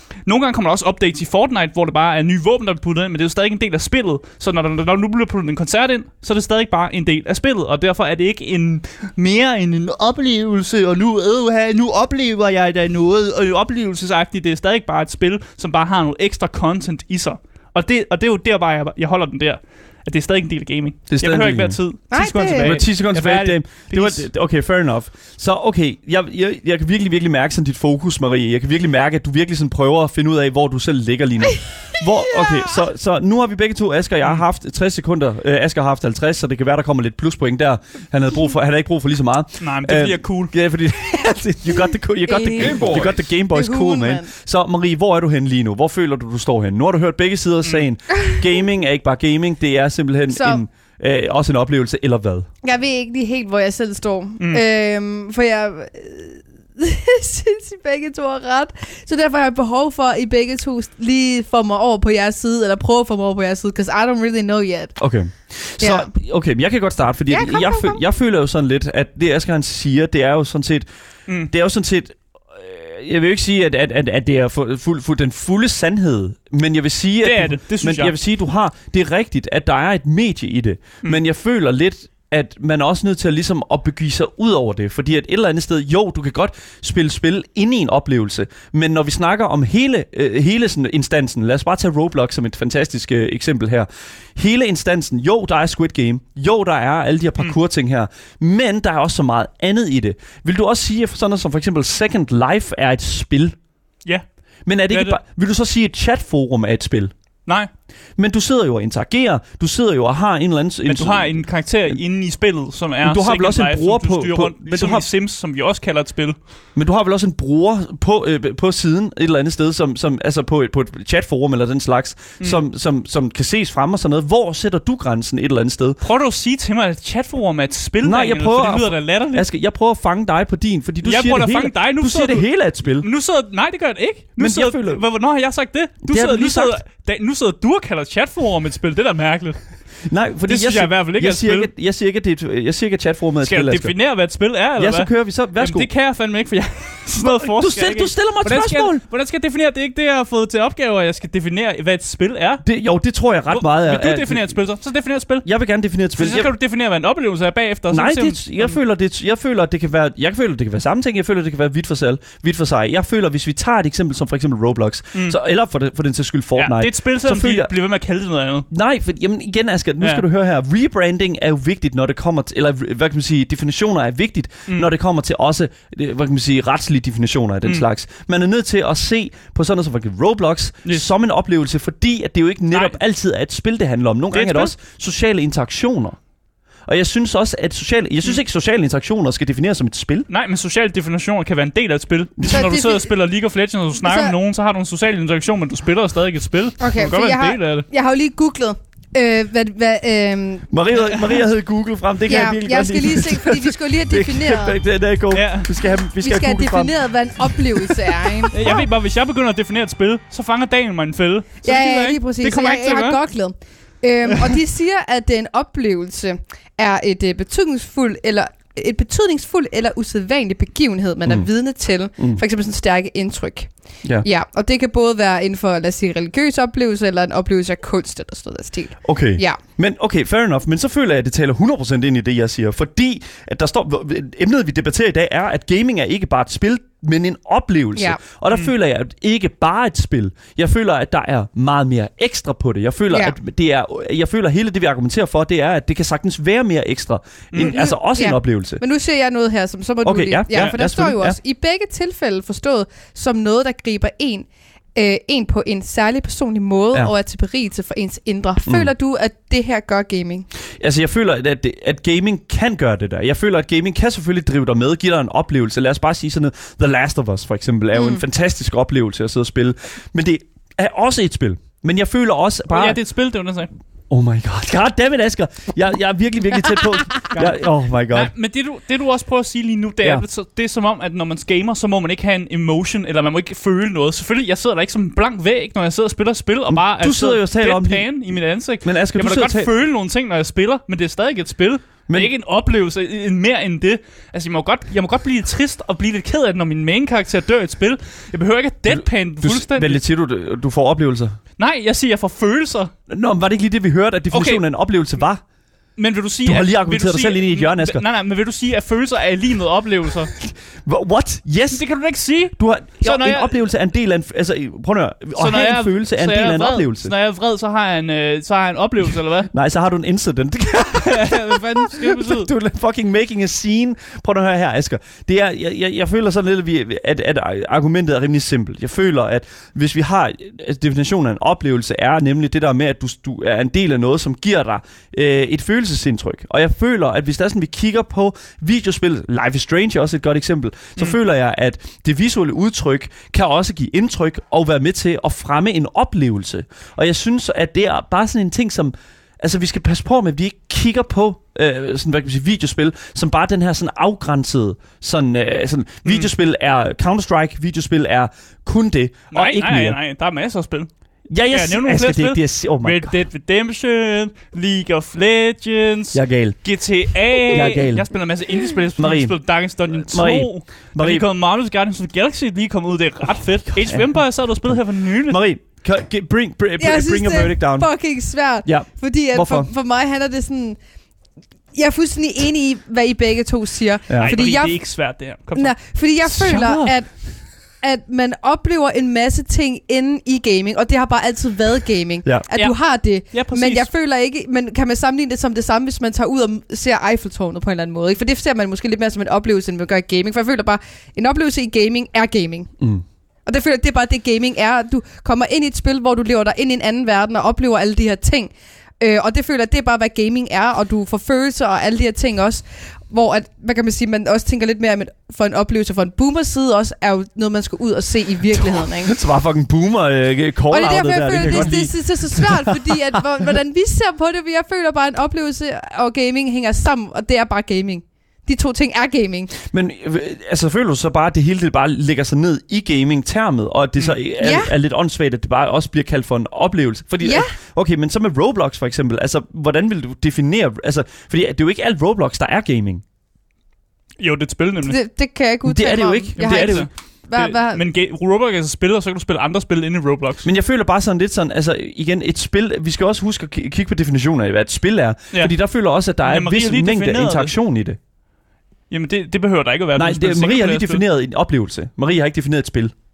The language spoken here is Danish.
Nogle gange kommer der også updates i Fortnite, hvor det bare er nye våben, der bliver puttet ind, men det er jo stadig en del af spillet. Så når der, når der nu bliver puttet en koncert ind, så er det stadig bare en del af spillet, og derfor er det ikke en mere end en oplevelse, og nu, øh, nu oplever jeg da noget og oplevelsesagtigt. Det er stadig bare et spil, som bare har noget ekstra content i sig. Og det, og det er jo der bare, jeg, jeg holder den der. At det er stadig en del af gaming. Det er jeg stadig behøver ikke mere tid. 10 Nej, sekunder det- tilbage. Det var 10 sekunder er tilbage. Det, det var, okay, fair enough. Så okay, jeg, jeg, jeg kan virkelig, virkelig mærke sådan dit fokus, Marie. Jeg kan virkelig mærke, at du virkelig sådan prøver at finde ud af, hvor du selv ligger lige nu. Hvor, okay, så, så nu har vi begge to, Asger og jeg, har haft 60 sekunder. Øh, Asger har haft 50, så det kan være, der kommer lidt pluspoint der. Han havde, brug for, han havde ikke brug for lige så meget. Nej, men det Øh, bliver cool. Ja, fordi you got the, cool- you got the, Game you got the Game Boys er cool, cool, man. mand. Så Marie, hvor er du hen lige nu? Hvor føler du, du står hen? Nu har du hørt begge sider af sagen. Gaming er ikke bare gaming, det er simpelthen Så- en, øh, også en oplevelse, eller hvad? Jeg ved ikke lige helt, hvor jeg selv står. Mm. Øhm, for jeg øh, synes, I begge to har ret. Så derfor har jeg behov for, at I begge to lige får mig over på jeres side, eller prøve at få mig over på jeres side, because I don't really know yet. Okay. Så, Ja. okay, men jeg kan godt starte, fordi Ja, kom, jeg, kom, kom. jeg føler jo sådan lidt, at det Asger han siger, det er jo sådan set, Mm. det er jo sådan set, øh, jeg vil jo ikke sige, at, at, at, at det er fu- fuld, fuld, den fulde sandhed, men jeg vil sige, Det at er du, det. Det synes men jeg. jeg vil sige, at du har, det er rigtigt, at der er et medie i det, mm. men jeg føler lidt, at man er også nødt til at, ligesom at begive sig ud over det. Fordi at et eller andet sted, jo, du kan godt spille spil inde i en oplevelse, men når vi snakker om hele, øh, hele sådan instansen, lad os bare tage Roblox som et fantastisk øh, eksempel her. Hele instansen, jo, der er Squid Game, jo, der er alle de her parkour-ting her, men der er også så meget andet i det. Vil du også sige, at sådan noget som for eksempel Second Life er et spil? Ja. Men er det Hvad ikke er det? bare, vil du så sige, at chatforum er et spil? Nej, Men du sidder jo og interagerer, du sidder jo og har en eller anden... men du har en karakter inde i spillet, som er Men du har vel også en Life, bruger på- rundt, men du ligesom har- Sims, som vi også kalder et spil. Men du har vel også en bruger på, øh, på siden et eller andet sted, som, som, altså på et, på et chatforum eller den slags, mm. som, som, som kan ses frem og sådan noget. Hvor sætter du grænsen et eller andet sted? Prøver du at sige til mig, at chatforum er et spil, Nej, jeg prøver det lyder at- da latterligt. Asger, jeg prøver at fange dig på din, fordi du Jeg siger det hele. fange dig. Nu du siger det du- hele er et spil. Nu sidder... Nej, det gør det ikke. Nu Men sidder, jeg føler- Hvor- Hvornår har jeg sagt det? Du Det sidder, nu, sidder, da, nu sidder du kalder chatforum et spil. Det er da mærkeligt. Nej, fordi Det synes jeg i hvert fald ikke jeg er siger. Ikke, jeg siger ikke, at det er jeg siger ikke, at chatforummet er et Skal spil, jeg Asger. definere, hvad et spil er, eller Ja, så kører vi. Så værsgo. Jamen, det kan jeg fandme ikke, for jeg... sådan noget forsker du, stil, jeg du stiller mig et Hvordan skal, spørgsmål. jeg, hvordan skal jeg definere? Det er ikke det, jeg har fået til opgave, at jeg skal definere, hvad et spil er. Det, jo, det tror jeg ret meget. Vil er- du definere et spil så? Så definere et spil. Jeg vil gerne definere et Så, spil. så Jeg- skal du definere, hvad en oplevelse er bagefter. så Nej, det, jeg, føler, det, jeg føler, at det kan være, jeg føler, det kan være samme ting. Jeg føler, det kan være vidt for, sig, vidt for sig. Jeg føler, hvis vi tager et eksempel som for eksempel Roblox, mm. så, eller for, det, for den til skyld Fortnite. Ja, det er et spil, som så føler jeg- bliver ved med at kalde det noget andet. Nej, for jamen igen, Asger, nu Ja. skal du høre her. Rebranding er jo vigtigt, når det kommer til, eller hvad kan man sige, definitioner er vigtigt, mm. når det kommer til også, hvad kan man sige, retslige definitioner af den Mm. mm. slags. Man er nødt til at se på sådan noget som for eksempel Roblox Yes. som en oplevelse, fordi at det jo ikke netop Nej. Altid er et spil, det handler om. Nogle Det er gange er det også sociale interaktioner. Og jeg synes også, at sociale, jeg synes ikke, sociale interaktioner skal defineres som et spil. Nej, men sociale definitioner kan være en del af et spil. Ligesom Så når du sidder og spiller League of Legends, og du snakker Så- med nogen, så har du en social interaktion, men du spiller stadig et spil. Okay, det kan godt være en del af det. Jeg har jo lige googlet, øh, hvad, hvad, øh, Maria, Maria havde Google frem, det kan ja, jeg virkelig jeg godt skal lige se, fordi vi skal lige have defineret, det, det er god. Ja. Vi skal have, vi vi skal skal have have Google frem. defineret, hvad en oplevelse er, ikke? Jeg ved bare, hvis jeg begynder at definere et spil, så fanger dagen mig en fælde. Så Ja, det jeg ja, ikke. lige præcis. Det kommer så jeg jeg, ikke til jeg at har. Øhm, og de siger, at en oplevelse er et øh, betydningsfuldt eller et betydningsfuldt eller usædvanlig begivenhed, man mm. er vidne til. Mm. For eksempel sådan stærke indtryk. Ja. ja. Og det kan både være inden for, lad os sige, religiøs oplevelse, eller en oplevelse af kunst eller sådan noget stil. Okay. Ja. Men okay, fair enough. Men så føler jeg, at det taler 100% ind i det, jeg siger. Fordi at der står, emnet, vi debatterer i dag, er, at gaming er ikke bare et spil, men en oplevelse. Ja. Og der mm. føler jeg, at ikke bare et spil. Jeg føler, at der er meget mere ekstra på det. Jeg føler, Ja. at det er, jeg føler, hele det, vi argumenterer for, det er, at det kan sagtens være mere ekstra. Mm. End, altså også Ja. en oplevelse. Men nu ser jeg noget her, som så må Okay, du lige... ja, ja, for ja, der står jo også, i begge tilfælde forstået som noget, der griber en, øh, en på en særlig personlig måde, Ja. og er til berigelse for ens indre. Føler du, at det her gør gaming? Altså, jeg føler, at, det, at gaming kan gøre det der. Jeg føler, at gaming kan selvfølgelig drive dig med, give dig en oplevelse. Lad os bare sige sådan noget. The Last of Us, for eksempel, er jo Mm. en fantastisk oplevelse at sidde og spille. Men det er også et spil. Men jeg føler også bare... Ja, det er et spil, det var det. Oh my god. God damn it, Asger. Jeg, jeg er virkelig, virkelig tæt på. jeg, oh my god. Nej, men det du, det du også prøver at sige lige nu, det er, Ja. ja. så, det er som om, at når man gamer, så må man ikke have en emotion, eller man må ikke føle noget. Selvfølgelig, jeg sidder der ikke som en blank væg, når jeg sidder og spiller spil, og bare du sidder jo og taler om deadpan i mit ansigt. Men Asger, jeg du må da godt og taler- føle nogle ting, når jeg spiller, men det er stadig et spil. Men det er ikke en oplevelse en mere end det. Altså, jeg må, godt, jeg må godt blive trist og blive lidt ked af det, når min main karakter dør i et spil. Jeg behøver ikke at deadpan Du, fuldstændig. lidt siger du, du får oplevelser. Nej, jeg siger, jeg får følelser. Nå, men var det ikke lige det, vi hørte, at definitionen Okay. af en oplevelse var? Men vil du sige... Du har lige argumenteret dig selv ind i et hjørne, Asger. Nej, nej, men vil du sige, at følelser er lige med oplevelser? Wh- What? Yes! Det kan du da ikke sige. Du har, Så en jeg- oplevelse er en del af en... Altså, prøv at høre. At have en følelse er en del jeg af en oplevelse. Så når jeg er vred, så har jeg en, øh, så har jeg en oplevelse, eller hvad? Nej, så har du en incident. Hvad fanden skal det betyde? du er fucking making a scene. Prøv at høre her, Asger. Det er, jeg, jeg, jeg føler sådan lidt, at, vi, at, at argumentet er rimelig simpelt. Jeg føler, at hvis vi har... Altså, definitionen af en oplevelse er nemlig det der med, at du, du er en del af noget, som giver dig øh, et følelsesindtryk. Og jeg føler, at hvis der er sådan, vi kigger på videospil, Life is Strange er også et godt eksempel, så Mm. føler jeg, at det visuelle udtryk kan også give indtryk og være med til at fremme en oplevelse. Og jeg synes, at det er bare sådan en ting, som Altså, vi skal passe på med, at vi ikke kigger på øh, sådan, hvad kan man sige, videospil, som bare den her sådan afgrænsede, sådan, øh, sådan Mm. videospil er Counter-Strike, videospil er kun det, Nej, og ikke nej, mere. nej, der er masser af spil. Ja, jeg, jeg nævne nogle flere det, det er, oh my Red God. Dead Redemption, League of Legends, Jeg er gal. GTA. Jeg er gal. Jeg spiller en masse indie-spil. Jeg Marie. spiller Darkest Dungeon 2. Marie. Marie. Der er Marvel's Guardians of the Galaxy, lige kommet ud. Det er ret fedt. Age of Empires sad du og spillet her for nylig. Marie, kan- get- bring, bring, Jeg bring, synes, bring a det verdict down. er fucking svært. Ja, Fordi at Hvorfor? for, for mig handler det sådan... Jeg er fuldstændig enig i, hvad I begge to siger. Ja. Nej, fordi fordi jeg- det er ikke svært, det her. Kom så. Nej, fordi jeg føler, at at man oplever en masse ting inde i gaming, og det har bare altid været gaming. Ja. At Ja. du har det. Ja, præcis. Men jeg føler ikke, men kan man sammenligne det som det samme, hvis man tager ud og ser Eiffeltårnet på en eller anden måde? Ikke? For det ser man måske lidt mere som en oplevelse, end man gør i gaming. For jeg føler bare, en oplevelse i gaming er gaming. Mm. Og det føler jeg, det er bare det gaming er. at Du kommer ind i et spil, hvor du lever dig ind i en anden verden og oplever alle de her ting. Øh, og det føler jeg, det er bare, hvad gaming er, og du får følelser og alle de her ting også. Hvor, at, hvad kan man sige, man også tænker lidt mere om, at for en oplevelse for en boomer side også, er jo noget, man skal ud og se i virkeligheden. Ikke? Så var fucking boomer øh, Og det er call derfor, der, jeg det føler, det, det, lide. det, det, er så svært, fordi at, hvor- hvordan vi ser på det, jeg føler bare, en oplevelse og gaming hænger sammen, og det er bare gaming. De to ting er gaming. Men øh, altså, føler du så bare, at det hele det bare lægger sig ned i gaming-termet, og at det så er, Ja. er lidt åndssvagt, at det bare også bliver kaldt for en oplevelse? Fordi, Ja. Okay, men så med Roblox for eksempel, altså, hvordan vil du definere... Altså, fordi det er jo ikke alt Roblox, der er gaming. Jo, det er et spil nemlig. Det, det kan jeg ikke Det udtale er det jo ikke. Jeg Det er det ikke- jo Hvad, Det- hvad, Men Roblox er så spil, og så kan du spille andre spil inde i Roblox. Men jeg føler bare sådan lidt sådan, altså igen, et spil, vi skal også huske at ki- kigge på definitionen af, hvad et spil er. Ja. Fordi der føler også, at der er Men en vis mængde interaktion i det. Jamen, det, det behøver der ikke at være. Nej, det, Marie har lige defineret en oplevelse. Marie har ikke defineret et spil.